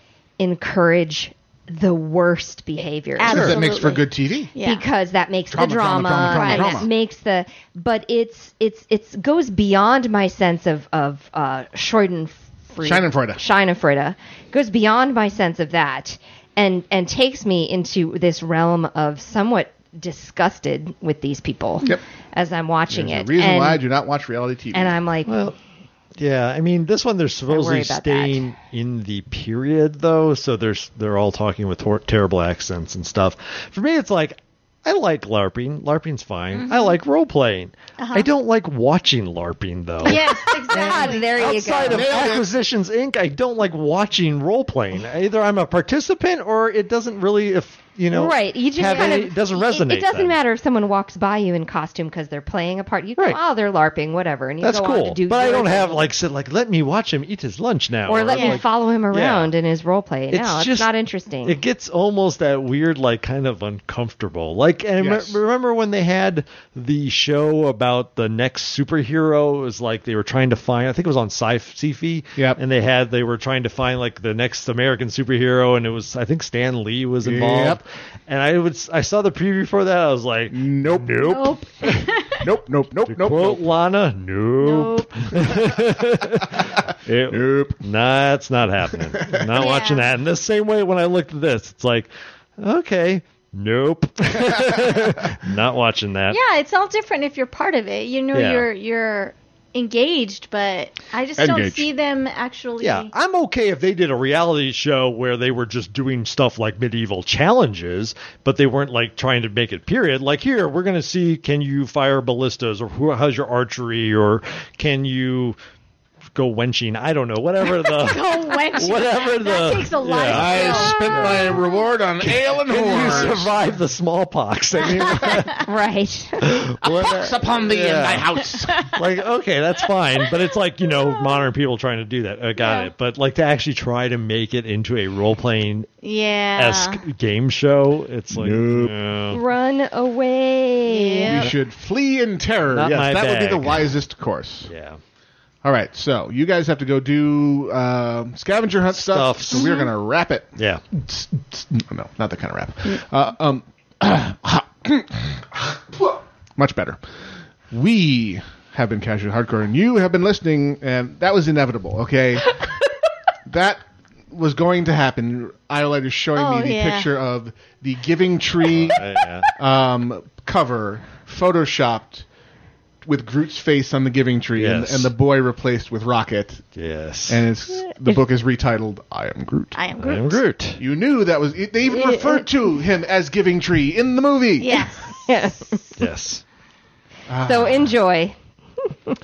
encourage the worst behavior. Because that makes for good TV. Because that makes Drama, the drama, drama, drama, drama, and drama. that makes the but it's it's it's goes beyond my sense of of uh Schadenfreude Schadenfreude. Schadenfreude goes beyond my sense of that and and takes me into this realm of somewhat disgusted with these people Yep. as I'm watching There's it. a reason and, why I do not watch reality TV. and I'm like Well, yeah. I mean, this one they're supposedly about that. staying in the period though, so there's they're all talking with hor- terrible accents and stuff. For me, it's like I like LARPing. LARPing's fine. I Mm-hmm. like role playing. Uh-huh. I don't like watching LARPing though. Yes, God, exactly. there you Outside go. of Acquisitions Inc., I don't like watching role playing. Either I'm a participant or it doesn't really, if you know, right. You just have kind any- of it doesn't it- resonate. It, doesn't then. matter if someone walks by you in costume because they're playing a part. You go, Right. oh, they're larping, whatever, and you That's go on cool, to do. but I your don't have thing. like said like let me watch him eat his lunch now, or let me like, follow him around yeah. in his role play. No, It's it's, just- not interesting. It gets almost that weird, like kind of uncomfortable. Like, and Yes. re- remember when they had the show about the next superhero? It was like they were trying to find. I think it was on sci Sci-Fi. Yep. And they had they were trying to find like the next American superhero, and it was I think Stan Lee was involved. Yep. And I would s- I saw the preview for that. I was like, nope, nope, nope, nope, nope, nope, nope, quote Lana, nope. It- nope. Nah, it's not happening. I'm not watching that. And the same way when I looked at this, it's like, okay, nope, not watching that. Yeah, it's all different if you're part of it. You know, Yeah. you're you're engaged, but I just don't Engaged. see them actually. Yeah, I'm okay if they did a reality show where they were just doing stuff like medieval challenges, but they weren't like trying to make it period. Like here, we're going to see can you fire ballistas or who how's your archery or can you go wenching? I don't know, whatever the Oh, wench. whatever the that takes a lot. yeah. of skill. I spent my reward on ale and Can you horse. survive the smallpox? I mean, right. What- upon thee Yeah. in thy house. like okay that's fine but it's like you know modern people trying to do that i got Yeah. it but like to actually try to make it into a role-playing yeah. esque game show it's like Nope. yeah. Run away. Yeah. You should flee in terror. Not yes, my that would bag. be the wisest course. yeah All right, so you guys have to go do uh, scavenger hunt stuff. Stuff. So we're gonna wrap it. yeah No, not that kind of rap. Uh, um, much better. We have been casual hardcore, and you have been listening, and that was inevitable. Okay, that was going to happen. Iolite is showing Oh, me the yeah. picture of the Giving Tree yeah um, cover photoshopped with Groot's face on the Giving Tree, Yes. and, and the boy replaced with Rocket, yes and it's the book is retitled "I Am Groot." I am Groot. i'm groot You knew that was. They even referred to him as Giving Tree in the movie. Yes. yes Ah. So enjoy.